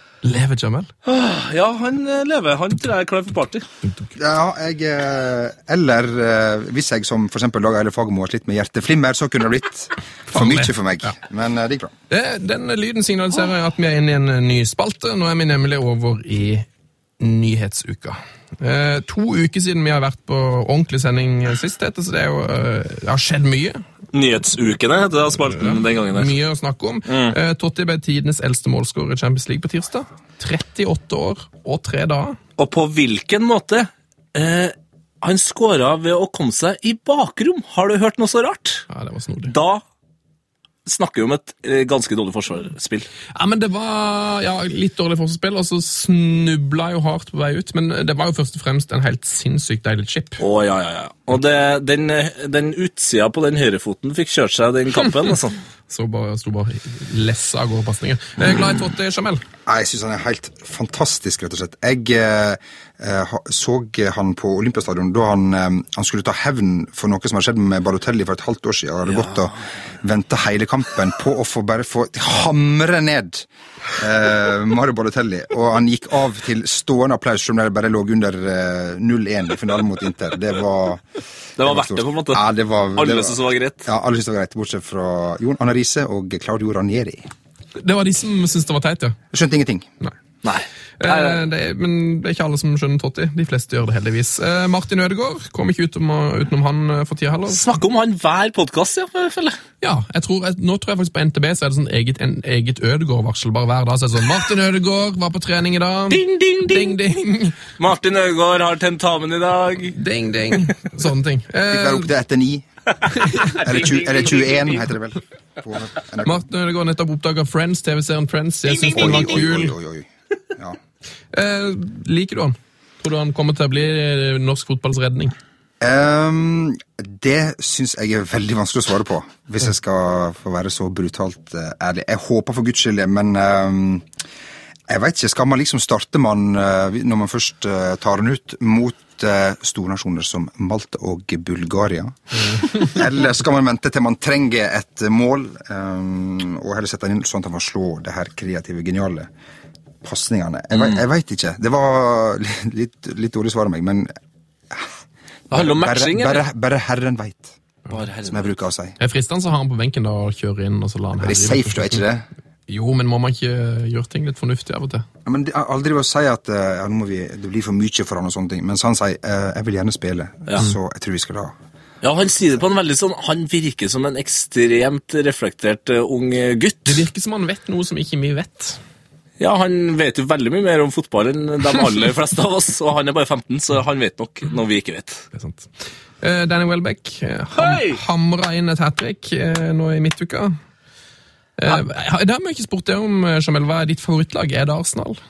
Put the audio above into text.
Lever Jamel? Ja, han eh, lever. Han tror jeg er klar for party. Ja, jeg eh, Eller eh, hvis jeg som f.eks. Dag Eile Fagermo har slitt med hjerteflimmer, så kunne det blitt for mye for meg. Men eh, det gikk bra. Eh, Den lyden signaliserer at vi er inne i en eh, ny spalte. Nå er vi nemlig over i nyhetsuka. Eh, to uker siden vi har vært på ordentlig sending sist, heter, det, så det, er jo, eh, det har skjedd mye. Nyhetsukene heter det spalten den gangen. der. Mye å snakke om. Eh, Totti ble tidenes eldste målskårer i Champions League på tirsdag. 38 år og tre dager. Og på hvilken måte? Eh, han skåra ved å komme seg i bakrom. Har du hørt noe så rart? Ja, det var snodig. Da snakker vi om et eh, ganske dårlig forsvarsspill. Ja, men det var ja, litt dårlig forsvarsspill, og så snubla jo hardt på vei ut. Men det var jo først og fremst en helt sinnssykt deilig chip. Å, ja, ja, ja. Og det, den, den utsida på den høyrefoten fikk kjørt seg den kampen. altså. Så bare, sto bare lessa av gårde pasningen. Jeg er glad i Totti, Jamel. Nei, Jeg syns han er helt fantastisk, rett og slett. Jeg eh, eh, ha- så han på Olympiastadion da han, eh, han skulle ta hevn for noe som har skjedd med Barotelli for et halvt år siden. Han hadde gått og venta hele kampen på å få bare få hamre ned eh, Mario Barotelli. Og han gikk av til stående applaus, som om det bare lå under eh, 0-1 i finalen mot Inter. Det var Det var verdt det, på en måte. Ja, det var, det Alle som var greit. Ja, alle syntes det var greit, bortsett fra Jon Anna Riise og Claudio Ranieri. Det var de som syntes det var teit, ja. Jeg skjønte ingenting. Nei. Nei. Eh, det, er- men det er ikke alle som skjønner Totti. De fleste gjør det heldigvis. Eh, Martin Ødegaard kom ikke utenom, utenom han eh, for tida heller. Snakke om han hver podkast, ja, jeg føler jeg. Ja, jeg tror, jeg, nå tror jeg faktisk på NTB så er det sånn eget, en, eget Ødegård-varsel bare hver dag. Så er det sånn, Martin Ødegård var på trening i dag. Ding, ding, ding! ding, ding. Martin Øygaard har tentamen i dag. Ding, ding. Sånne ting. Fikk være Eh, opp til etter 9. Eller, 20, eller 21, heter det vel. På NRK. Martin Ødegaard nettopp oppdaga Friends, TV-serien Friends. Jeg synes Oi, den var oi, oi, kul. oi, oi. Ja. Eh, liker du han? Tror du han kommer til å bli norsk eh, fotballs redning? Ehm, det syns jeg er veldig vanskelig å svare på, hvis jeg skal få være så brutalt eh, ærlig. Jeg håper for guds skyld det, men ehm, jeg veit ikke. Skal man liksom starte man, eh, når man først eh, tar den ut, mot eh, stornasjoner som Malta og Bulgaria? Eller skal man vente til man trenger et mål, ehm, og heller sette den inn sånn at man slår det her kreative, geniale? Pasningene. Jeg, vei- jeg veit ikke. Det var litt, litt dårlig svar av meg, men Det handler om matching, bare, eller? bare, bare herren veit, Bare som jeg herre. bruker å si. Det er fristende å ha han på benken da, og kjøre inn og så la han Det er safe, du er ikke det? Jo, men må man ikke eh, gjøre ting litt fornuftig av og til? Ja, men det er Aldri å si at eh, ja, nå må vi, det blir for mye for han og sånne ting. Mens han sier eh, 'jeg vil gjerne spille', så jeg tror vi skal ha Ja, han sier det på en veldig sånn Han virker som en ekstremt reflektert eh, ung eh, gutt. Det virker som han vet noe som ikke vi vet. Ja, han vet jo veldig mye mer om fotball enn de aller fleste av oss, og han er bare 15, så han vet nok noe vi ikke vet. Det er sant. Eh, Danny Welbeck eh, ham, Hei! hamra inn et hat trick eh, nå i midtuka. Eh, det har vi ikke spurt deg om, eh, Jamel. Hva er ditt favorittlag? Er det Arsenal?